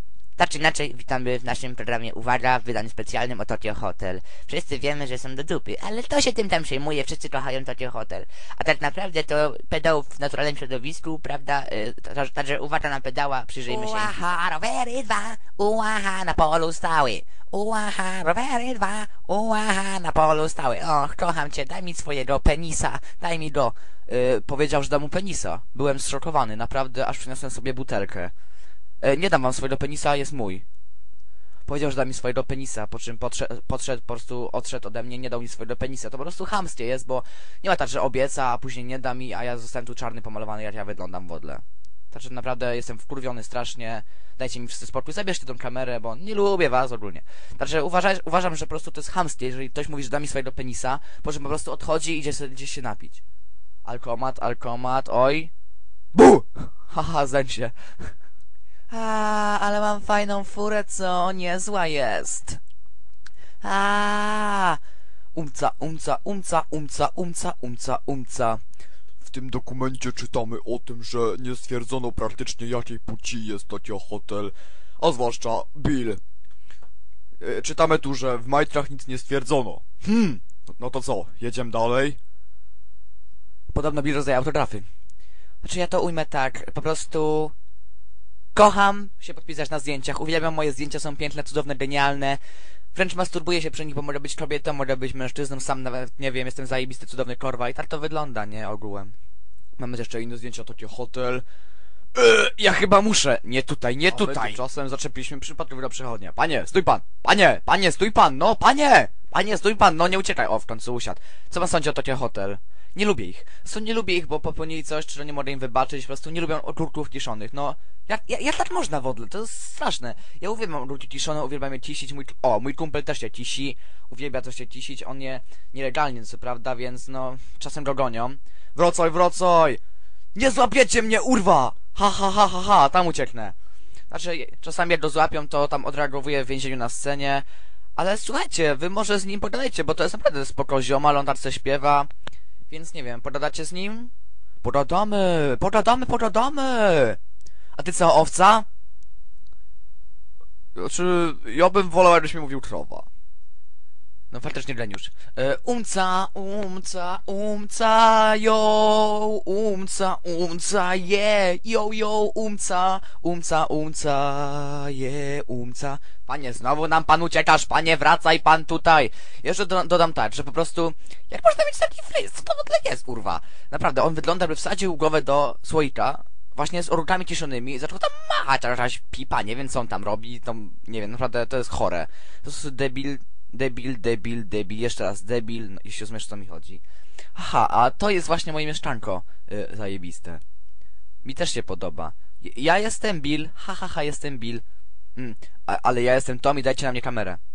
Tak czy inaczej, witamy w naszym programie Uwaga, w wydaniu specjalnym o Tokyo Hotel. Wszyscy wiemy, że są do dupy, ale to się tym tam przejmuje, wszyscy kochają Tokyo Hotel. A tak naprawdę to pedałów w naturalnym środowisku, prawda, y, także uwaga na pedała, przyjrzyjmy się. Uaha, rowery dwa, uaha, na polu stały. Uaha, rowery dwa, uaha, na polu stały. Och, kocham cię, daj mi swojego penisa, daj mi go. Y, powiedział, że da mu penisa. Byłem zszokowany, naprawdę, aż przyniosłem sobie butelkę. Y, nie dam wam swojego penisa, jest mój. Powiedział, że da mi swojego penisa, po czym podszedł, podszedł, po prostu odszedł ode mnie, nie dał mi swojego penisa. To po prostu chamskie jest, bo nie ma tak, że obieca, a później nie da mi, a ja zostałem tu czarny pomalowany, jak ja wyglądam w odle. Także naprawdę jestem wkurwiony strasznie. Dajcie mi wszyscy spokój, zabierzcie tą kamerę, bo nie lubię was ogólnie. Także uważaj, uważam, że po prostu to jest chamskie, jeżeli ktoś mówi, że da mi swojego penisa, po czym po prostu odchodzi i idzie sobie się napić. Alkomat, alkomat, oj. Bu! Haha, zęć się. A, ale mam fajną furę, co niezła jest. A, umca, umca, umca, umca, umca, umca, umca. Tym dokumencie czytamy o tym, że nie stwierdzono praktycznie jakiej płci jest Tokyo Hotel, a zwłaszcza Bill. E, Czytamy tu, że w majtrach nic nie stwierdzono. Hmm, no to co, jedziemy dalej? Podobno Bill rozdaje autografy. Znaczy ja to ujmę tak, po prostu kocham się podpisać na zdjęciach, uwielbiam moje zdjęcia, są piękne, cudowne, genialne. Wręcz masturbuję się przy nich, bo mogę być kobietą, mogę być mężczyzną, sam nawet, nie wiem, jestem zajebisty, cudowny korwa i tak to wygląda, nie, ogółem. Mamy jeszcze inne zdjęcia Tokyo Hotel. E, ja chyba muszę. Nie tutaj, nie A tutaj. Tymczasem zaczepiliśmy przypadkowego przechodnia. Panie, stój pan! Panie! Panie, stój pan, no, panie! Panie, stój pan, no nie uciekaj. O, w końcu usiadł. Co pan sądzi o Tokyo Hotel? Nie lubię ich. Co nie lubię ich, bo popełnili coś, czego nie mogę im wybaczyć. Po prostu nie lubią ogórków kiszonych. No, jak, jak, jak tak można w ogóle? To jest straszne. Ja uwielbiam ogórki kiszone, uwielbiam je tisić. Mój, o, mój kumpel też się tisi. Uwielbia też się tisić. On je nielegalnie, co prawda, więc no, czasem go gonią. Wrocaj, wrocaj! Nie złapiecie mnie, urwa! Ha, ha, ha, ha, ha, tam ucieknę. Znaczy, czasami jak go złapią, to tam odreagowuję w więzieniu na scenie. Ale słuchajcie, wy może z nim pogadajcie, bo to jest naprawdę spoko ziomal, on tak se śpiewa. Więc nie wiem, pogadacie z nim? Pogadamy, pogadamy, pogadamy! A ty co, owca? Znaczy, ja bym wolał, jakbyś mi mówił krowa. No faktycznie Gleniusz. E, umca, umca, umca, yo, umca, umca, je, yo, yo, umca, umca, umca, je, umca. Panie, znowu nam pan uciekasz, panie, wracaj pan tutaj. Jeszcze do, dodam tak, że po prostu, jak można mieć taki fryz? Co to w ogóle jest, kurwa? Naprawdę, on wygląda, jakby wsadził głowę do słoika, właśnie z orłami kiszonymi i zaczął tam machać, jakaś pipa, nie wiem co on tam robi, to, nie wiem, naprawdę to jest chore. To jest debil, debil, debil, debil, jeszcze raz debil, no, jeśli rozumiesz, co mi chodzi. Aha, a to jest właśnie moje mieszczanko y, zajebiste. Mi też się podoba. Ja jestem Bill, ha, ha, ha, jestem Bill. Mm, ale ja jestem Tom i dajcie na mnie kamerę.